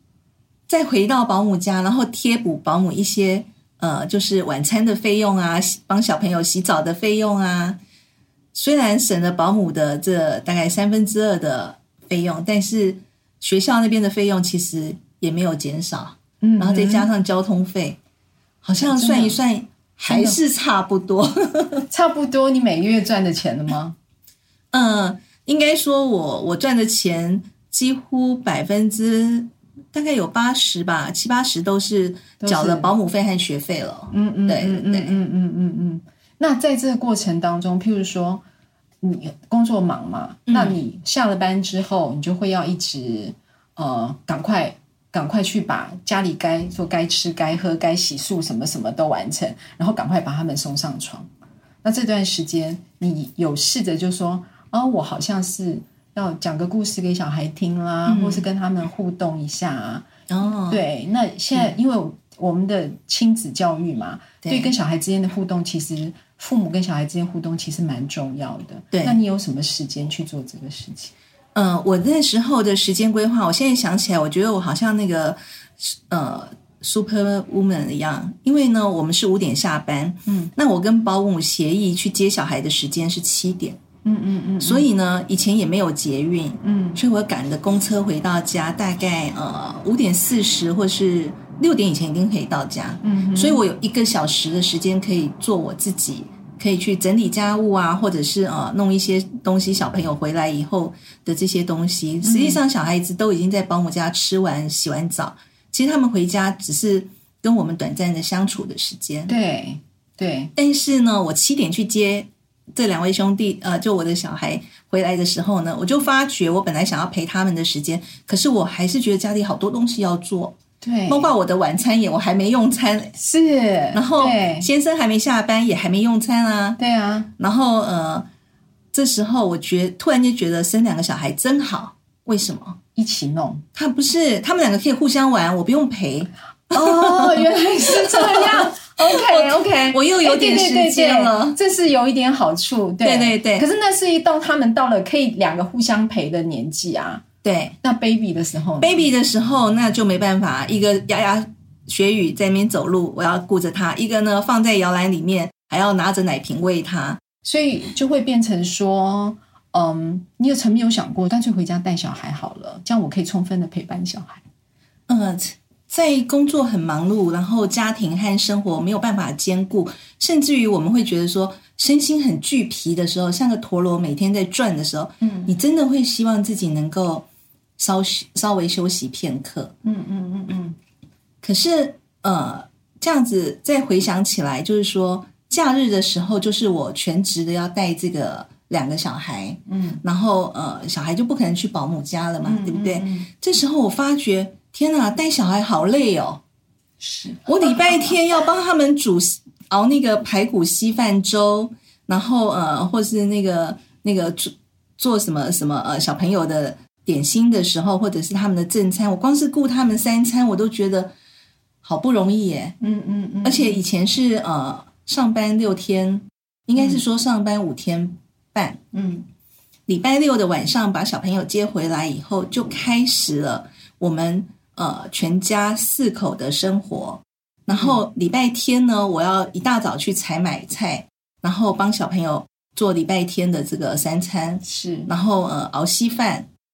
再回到保姆家，然后贴补保姆一些呃，就是晚餐的费用啊，洗帮小朋友洗澡的费用啊。虽然省了保姆的这大概三分之二的费用，但是学校那边的费用其实也没有减少，嗯然后再加上交通费，好像算一算还是差不多。差不多你每个月赚的钱了吗？嗯，应该说我我赚的钱几乎百分之大概有八十吧，七八十都是都是缴了保姆费和学费了。嗯嗯，对嗯嗯对嗯嗯嗯嗯。那在这个过程当中，譬如说你工作忙嘛，嗯那你下了班之后，你就会要一直呃，赶快赶快去把家里该做、该吃、该喝、该洗漱什么什么都完成，然后赶快把他们送上床。那这段时间，你有试着就说，哦，我好像是要讲个故事给小孩听啦，嗯或是跟他们互动一下啊。哦，对，那现在因为我们的亲子教育嘛，对对跟小孩之间的互动，其实父母跟小孩之间互动其实蛮重要的。对那你有什么时间去做这个事情？嗯、我那时候的时间规划，我现在想起来，我觉得我好像那个呃 super woman 一样，因为呢，我们是五点下班，嗯，那我跟保姆协议去接小孩的时间是七点，嗯嗯嗯，所以呢，以前也没有捷运，嗯所以我赶着公车回到家，大概呃五点四十或是六点以前一定可以到家，嗯所以我有一个小时的时间可以做我自己，可以去整理家务啊，或者是呃弄一些东西，小朋友回来以后的这些东西。实际上，小孩子都已经在保姆家吃完、洗完澡，其实他们回家只是跟我们短暂的相处的时间。对对，但是呢，我七点去接这两位兄弟，呃，就我的小孩回来的时候呢，我就发觉我本来想要陪他们的时间，可是我还是觉得家里好多东西要做，对，包括我的晚餐也我还没用餐，是，然后对先生还没下班也还没用餐啊，对啊，然后呃，这时候我觉突然间觉得生两个小孩真好，为什么？一起弄。他不是他们两个可以互相玩，我不用陪， 哦，原来是这样， OK OK，我又有点时间了这是有一点好处。对对对对可是那是一到他们到了可以两个互相陪的年纪啊。对那 baby 的时候呢，baby 的时候那就没办法，一个牙牙学语在那边走路，我要顾着他；一个呢放在摇篮里面，还要拿着奶瓶喂他。所以就会变成说，嗯，你有曾没有想过，干脆回家带小孩好了，这样我可以充分的陪伴小孩。嗯，在工作很忙碌，然后家庭和生活没有办法兼顾，甚至于我们会觉得说身心很俱疲的时候，像个陀螺每天在转的时候，嗯你真的会希望自己能够稍稍微休息片刻。嗯嗯嗯嗯，可是呃，这样子再回想起来，就是说假日的时候，就是我全职的要带这个两个小孩，嗯，然后呃，小孩就不可能去保姆家了嘛，对不对？嗯这时候我发觉，天哪，带小孩好累哦。是我礼拜天要帮他们煮熬那个排骨稀饭粥，然后呃，或是那个那个做做什么什么呃小朋友的点心的时候，或者是他们的正餐，我光是顾他们三餐，我都觉得好不容易耶。嗯嗯嗯，而且以前是呃上班六天，应该是说上班五天半，嗯礼拜六的晚上把小朋友接回来以后，就开始了我们呃全家四口的生活。然后礼拜天呢，我要一大早去采买菜，然后帮小朋友做礼拜天的这个三餐，是然后呃熬稀饭，